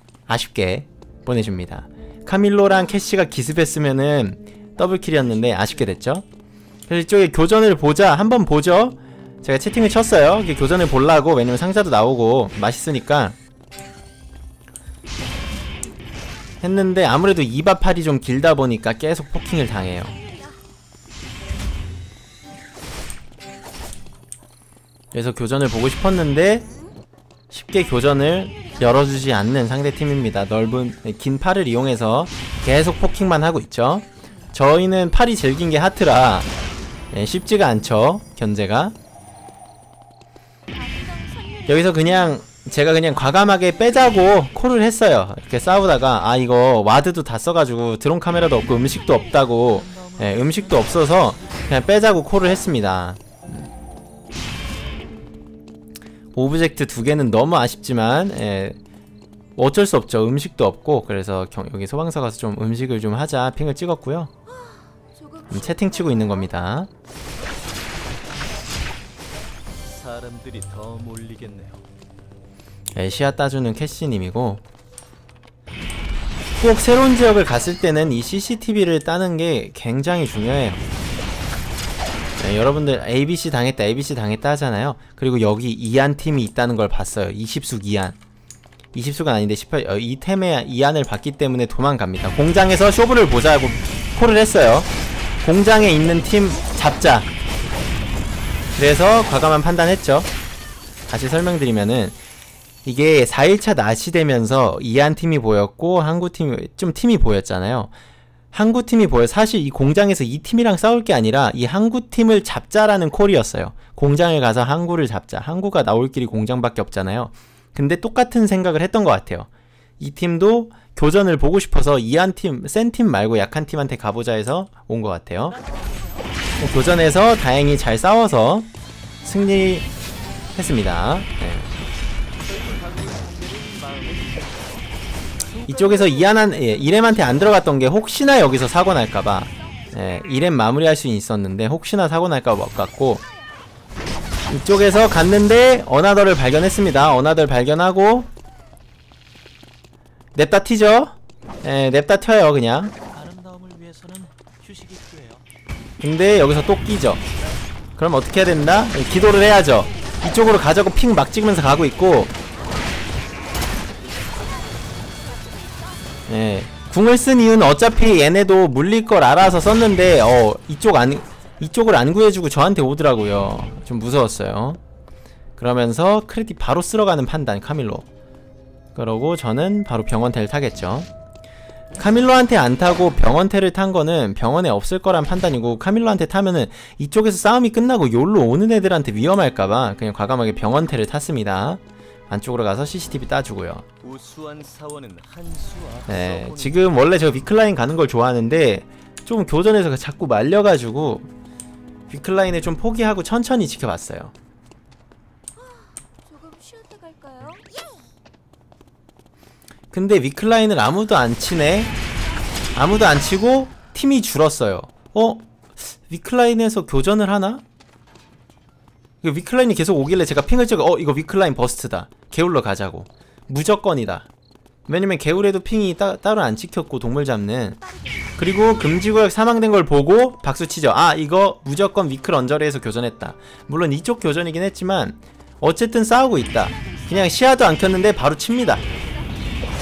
아쉽게 보내줍니다. 카밀로랑 캐시가 기습했으면은 더블킬이었는데 아쉽게 됐죠? 그래서 이쪽에 교전을 보자. 한번 보죠. 제가 채팅을 쳤어요. 교전을 보려고 왜냐면 상자도 나오고 맛있으니까. 했는데 아무래도 이바팔이 좀 길다 보니까 계속 포킹을 당해요. 그래서 교전을 보고 싶었는데 쉽게 교전을 열어주지 않는 상대팀입니다. 넓은 긴 팔을 이용해서 계속 포킹만 하고 있죠. 저희는 팔이 제일 긴게 하트라 예, 쉽지가 않죠. 견제가 여기서 그냥 제가 그냥 과감하게 빼자고 콜을 했어요. 이렇게 싸우다가 아 이거 와드도 다 써가지고 드론 카메라도 없고 음식도 없다고 예, 음식도 없어서 그냥 빼자고 콜을 했습니다. 오브젝트 두 개는 너무 아쉽지만 예, 어쩔 수 없죠. 음식도 없고 그래서 경, 여기 소방서 가서 좀 음식을 좀 하자 핑을 찍었고요. 음, 채팅 치고 있는 겁니다. 사람들이 더 몰리겠네요. 네, 시야 따주는 캐시님이고 꼭 새로운 지역을 갔을 때는 이 CCTV를 따는 게 굉장히 중요해요. 네, 여러분들 ABC 당했다, ABC 당했다 하잖아요. 그리고 여기 이안 팀이 있다는 걸 봤어요. 20숙 이안. 20숙은 아닌데 18, 어, 이 템에 이안을 봤기 때문에 도망갑니다. 공장에서 쇼부를 보자고 콜을 했어요. 공장에 있는 팀 잡자. 그래서 과감한 판단했죠. 다시 설명드리면은 이게 4일차 낮이 되면서 이안 팀이 보였고 항구 팀이 좀 팀이 보였잖아요. 항구 팀이 보여 사실 이 공장에서 이 팀이랑 싸울 게 아니라 이 항구 팀을 잡자라는 콜이었어요. 공장에 가서 항구를 잡자. 항구가 나올 길이 공장밖에 없잖아요. 근데 똑같은 생각을 했던 것 같아요. 이 팀도 교전을 보고 싶어서 이안 팀, 센 팀 말고 약한 팀한테 가보자 해서 온 것 같아요. 교전에서 다행히 잘 싸워서 승리했습니다. 네. 이쪽에서 이안한 예, 이렘한테 안 들어갔던 게 혹시나 여기서 사고 날까봐 예, 이렘 마무리할 수 있었는데 혹시나 사고 날까봐 못 갔고 이쪽에서 갔는데 어나더를 발견했습니다. 어나더를 발견하고 냅다 튀죠. 예, 냅다 튀어요 그냥. 근데 여기서 또 끼죠. 그럼 어떻게 해야 된다? 예, 기도를 해야죠. 이쪽으로 가자고 핑 막 찍으면서 가고 있고 예. 궁을 쓴 이유는 어차피 얘네도 물릴 걸 알아서 썼는데 어 이쪽 안 이쪽을 안 구해주고 저한테 오더라고요. 좀 무서웠어요. 그러면서 크레딧 바로 쓸어가는 판단 카밀로. 그러고 저는 바로 병원태를 타겠죠. 카밀로한테 안 타고 병원태를 탄 거는 병원에 없을 거란 판단이고 카밀로한테 타면은 이쪽에서 싸움이 끝나고 요로 오는 애들한테 위험할까봐 그냥 과감하게 병원태를 탔습니다. 안쪽으로 가서 CCTV 따주고요. 네, 지금 원래 저 위클라인 가는 걸 좋아하는데 좀 교전에서 자꾸 말려가지고 위클라인을 좀 포기하고 천천히 지켜봤어요. 갈까요? 근데 위클라인을 아무도 안 치네. 아무도 안 치고 팀이 줄었어요. 어? 위클라인에서 교전을 하나? 이거 위클라인이 계속 오길래 제가 핑을 찍어 어 이거 위클라인 버스트다. 게울러 가자고. 무조건이다. 왜냐면 개울에도 핑이 따, 따로 안 찍혔고 동물 잡는. 그리고 금지구역 사망된 걸 보고 박수치죠. 아 이거 무조건 위클 언저리에서 교전했다. 물론 이쪽 교전이긴 했지만 어쨌든 싸우고 있다. 그냥 시야도 안 켰는데 바로 칩니다.